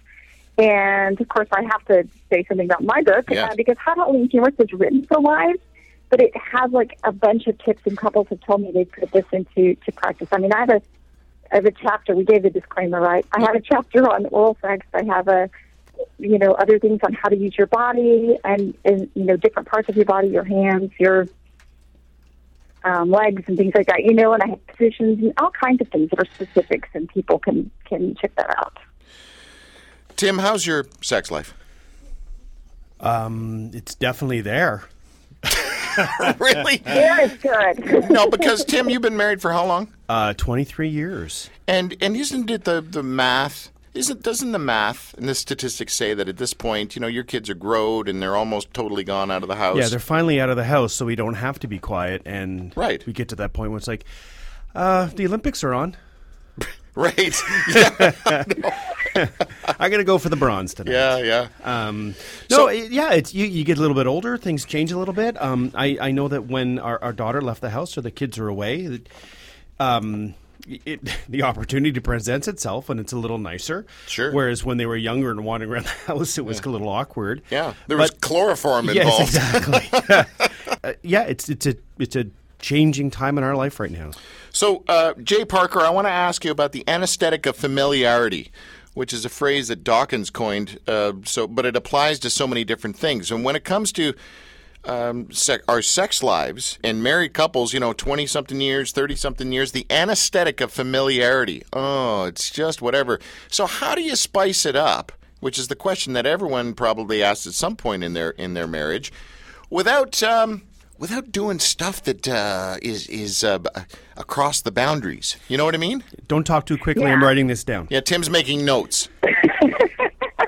And of course, I have to say something about my book Yes. uh, because Hot Holy and Humorous is written for wives, but it has like a bunch of tips, and couples have told me they put this into to practice. I mean, I have a I have a chapter. We gave the disclaimer, right? I have a chapter on oral sex. I have a you know other things on how to use your body and, and you know different parts of your body, your hands, your um, legs, and things like that. You know, and I have positions and all kinds of things that are specifics, and people can can check that out. Tim, how's your sex life? Um, it's definitely there. really? There is good. no, because Tim, you've been married for how long? Uh, 23 years. And and isn't it the the math? Isn't doesn't the math and the statistics say that at this point, you know, your kids are growed and they're almost totally gone out of the house? Yeah, they're finally out of the house, so we don't have to be quiet. And Right. we get to that point where it's like, uh, the Olympics are on. right. Yeah, I got to go for the bronze tonight. yeah, yeah. Um, no, So- it- yeah, it's you, you get a little bit older, things change a little bit. Um, I, I know that when our, our daughter left the house or the kids are away, that, um, it, the opportunity presents itself and it's a little nicer. Sure. Whereas when they were younger and wandering around the house, it was a little awkward. Yeah, there was chloroform involved. Yes, exactly. uh, yeah, it's it's a it's a changing time in our life right now. So, uh, J. Parker, I want to ask you about the anesthetic of familiarity, which is a phrase that Dawkins coined. Uh, so, but it applies to so many different things. And when it comes to um, sec- our sex lives and married couples, you know, twenty something years, thirty something years, the anesthetic of familiarity. Oh, it's just whatever. So, how do you spice it up? Which is the question that everyone probably asks at some point in their in their marriage, without. Um, Without doing stuff that uh, is is uh, across the boundaries, you know what I mean? Don't talk too quickly. I'm writing this down. Yeah, Tim's making notes.